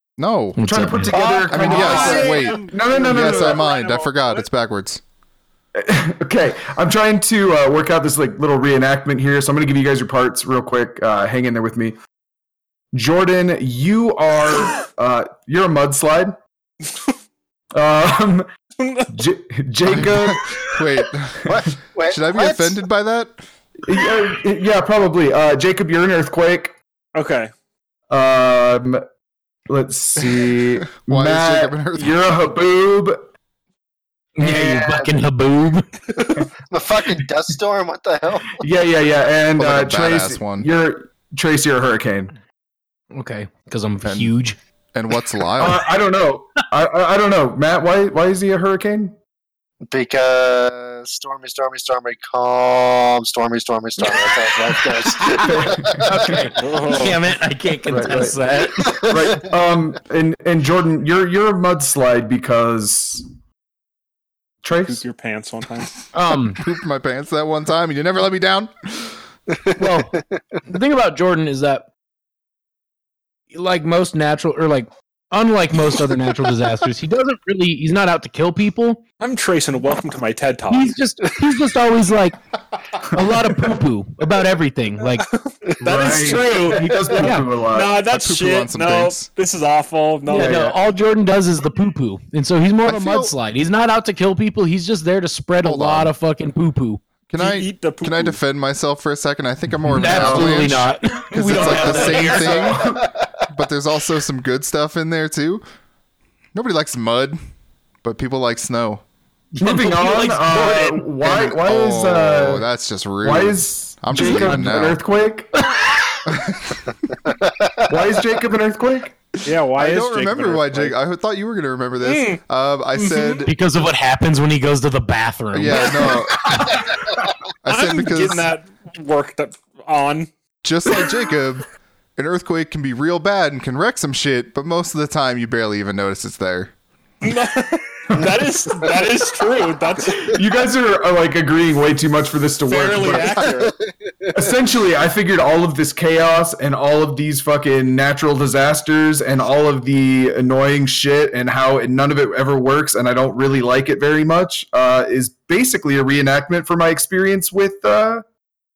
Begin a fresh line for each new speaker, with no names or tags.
No.
I'm trying to put together.
I mean,
come
yes.
on.
Wait.
No, no, no, no.
yes,
no,
I
no.
mind. I forgot. It's backwards.
Okay, I'm trying to uh, work out this like little reenactment here, so I'm gonna give you guys your parts real quick. Uh, hang in there with me, Jordan. You are uh, you're a mudslide. Um, J- Jacob,
Wait.
What? Wait,
Should I be
what?
offended by that?
yeah, yeah, probably. Uh, Jacob, you're an earthquake.
Okay.
Um, let's see.
Why is
Matt,
Jacob an earthquake?
You're a haboob.
Yeah.
you fucking haboob.
The fucking dust storm? What the hell?
Yeah, yeah, yeah. And
Well, like
uh,
a
Trace,
badass one.
you're Trace, you're a hurricane.
Okay, because I'm
Then-
huge.
And what's
Uh,
Lyle?
I don't know. I, I I don't know, Matt. Why why is he a hurricane?
Because stormy, stormy, stormy, calm, stormy, stormy, stormy. That's how life goes.
okay,
Oh.
damn it, I can't
Right,
contest that.
Right. um. And and Jordan, you're you're a mudslide because
Poop
Trace.
your pants one time.
Um,
Pooped my pants that one time, and you never let me down.
well, the thing about Jordan is that, like most natural, or like unlike most other natural disasters, he doesn't really. He's not out to kill people.
I'm Tracing. Welcome to my TED Talk.
He's just he's just always like a lot of poo poo about everything. Like
That is
Right.
true.
Oh, He does
Yeah.
do a lot.
no, that's
poo-poo on
shit.
some
No,
things.
this is awful. No,
yeah, no,
yeah.
all Jordan does is the poo poo, and so he's more of
I
a
feel-
mudslide. He's not out to kill people. He's just there to spread a
Hold
lot
on.
of fucking poo poo.
Can
you
I?
eat the
Can I
poo-poo.
defend myself for a second? I think I'm more of an
Absolutely
avalanche,
not.
Because
We
it's
don't
like
have
the
that
same
here.
thing, but there's also some good stuff in there too. Nobody likes mud, but people like snow.
Moving
He
on.
likes
Uh,
Jordan.
why why
oh,
is uh
that's just rude.
why is
I'm just
Jacob
leaving
an
now.
earthquake? why is Jacob an earthquake?
yeah, why
I
is
don't
Jacob
remember
an
why
earthquake?
Jake. I thought you were gonna remember this. Um, I said,
because of what happens when he goes to the bathroom.
yeah, no. I said
I'm
because
getting that worked up on.
just like Jacob, an earthquake can be real bad and can wreck some shit, but most of the time you barely even notice it's there.
That is that is true. That's
You guys are, are like agreeing way too much for this to work.
fairly
but-
accurate.
essentially i figured all of this chaos and all of these fucking natural disasters and all of the annoying shit and how none of it ever works and i don't really like it very much uh, is basically a reenactment for my experience with uh,